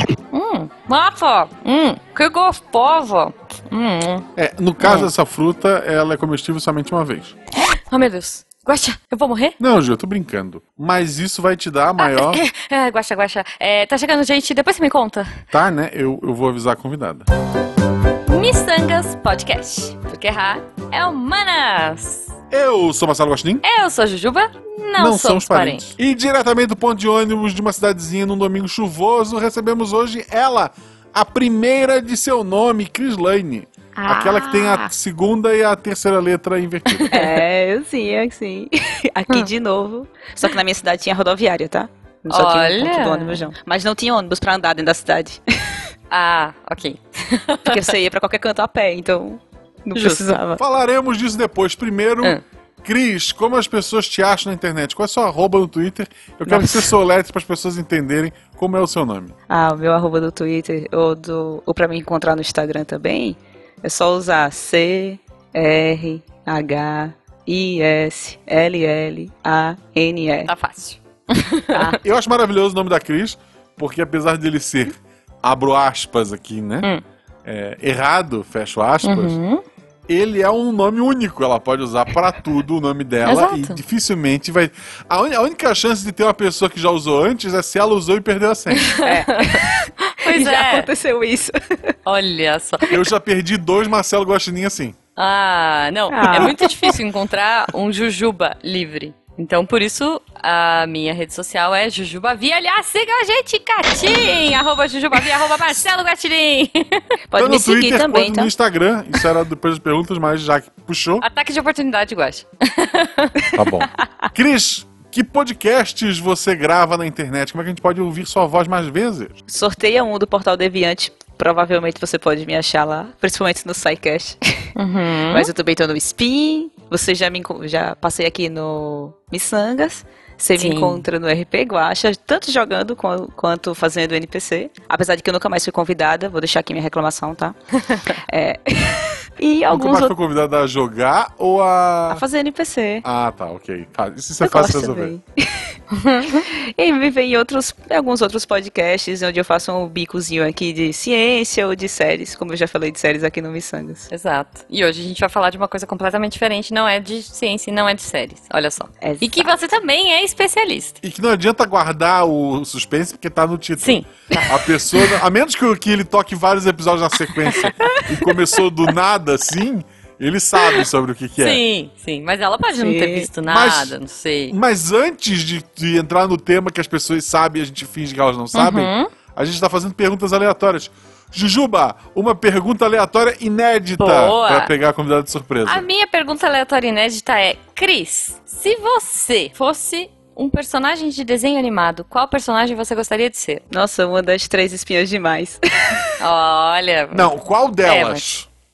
Hum, nossa, hum, que gostosa. Hum. É, no caso dessa fruta, ela é comestível somente uma vez. Oh, meu Deus. Guaxa, eu vou morrer? Não, Ju, eu tô brincando. Mas isso vai te dar a maior. É, Guaxa, Guaxa. É, tá chegando gente, depois você me conta. Tá, né? Eu, eu vou avisar a convidada. Missangas Podcast. Porque errar é humanas. Eu sou Marcelo Gostin. Eu sou a Jujuba, não, somos parentes. E diretamente do ponto de ônibus de uma cidadezinha num domingo chuvoso, recebemos hoje ela, a primeira de seu nome, Chris Lane. Ah. Aquela que tem a segunda e a terceira letra invertida. É, eu sim, eu sim. Aqui de novo. Só que na minha cidade tinha rodoviária, tá? Só tinha um ponto Olha. do ônibus, não. Mas não tinha ônibus pra andar dentro da cidade. Ah, ok. Porque você ia pra qualquer canto a pé, então não Justo. precisava. Falaremos disso depois. Primeiro, Ah. Cris, como as pessoas te acham na internet? Qual é o seu arroba no Twitter? Eu quero que você soletre para as pessoas entenderem como é o seu nome. Ah, o meu arroba do Twitter ou, do, ou pra me encontrar no Instagram também, é só usar C, R, H, I, S, L, L, A, N, E. Tá fácil. Eu acho maravilhoso o nome da Cris, porque apesar dele ser, abro aspas aqui, né? Hum. É, errado, fecho aspas, Uhum. ele é um nome único. Ela pode usar pra tudo o nome dela Exato. e dificilmente vai. A, uni- a única chance de ter uma pessoa que já usou antes é se ela usou e perdeu a senha. Pois Já é. aconteceu isso. Olha só. Eu já perdi dois Marcelo Guaxinim assim. Ah, não. Ah. É muito difícil encontrar um Jujuba livre. Então, por isso, a minha rede social é Jujubavi. Aliás, siga a gente, Catim! Arroba Jujubavi, arroba Marcelo Gatilin. Pode Tanto me no seguir Twitter também, tá? no Instagram. Isso era depois das perguntas, mas já que puxou, Ataque de oportunidade, Guaxa. tá bom. Cris, que podcasts você grava na internet? Como é que a gente pode ouvir sua voz mais vezes? Sorteia um do Portal Deviante. Provavelmente você pode me achar lá, principalmente no SciCast. Uhum. Mas eu também tô no Spin. Você já me já passei aqui no Missangas. Você Sim. me encontra no RP Guacha, tanto jogando quan- quanto fazendo NPC. Apesar de que eu nunca mais fui convidada, vou deixar aqui minha reclamação, tá? É. E Nunca alguns mais foi outros. convidado a jogar ou a. A fazer NPC. Ah, tá, ok. Tá, Isso, é Eu fácil gosto resolver. e me vem outros, alguns outros podcasts onde eu faço um bicozinho aqui de ciência ou de séries, como eu já falei de séries aqui no Missangas. Exato. E hoje a gente vai falar de uma coisa completamente diferente. Não é de ciência e não é de séries. Olha só. E que você também é especialista. E que não adianta guardar o suspense porque tá no título. Sim. A pessoa, a menos que, que ele toque vários episódios na sequência e começou do nada assim, ele sabe sobre o que, que é. Sim, sim. Mas ela pode não Sim. ter visto Mas- nada, não sei. Mas antes de, de entrar no tema que as pessoas sabem e a gente finge que elas não sabem, Uhum. a gente tá fazendo perguntas aleatórias. Jujuba, uma pergunta aleatória inédita Boa. pra pegar a convidada de surpresa. A minha pergunta aleatória inédita é: Cris, se você fosse um personagem de desenho animado, qual personagem você gostaria de ser? Nossa, uma das três espiãs demais. Olha. Não, qual É, delas?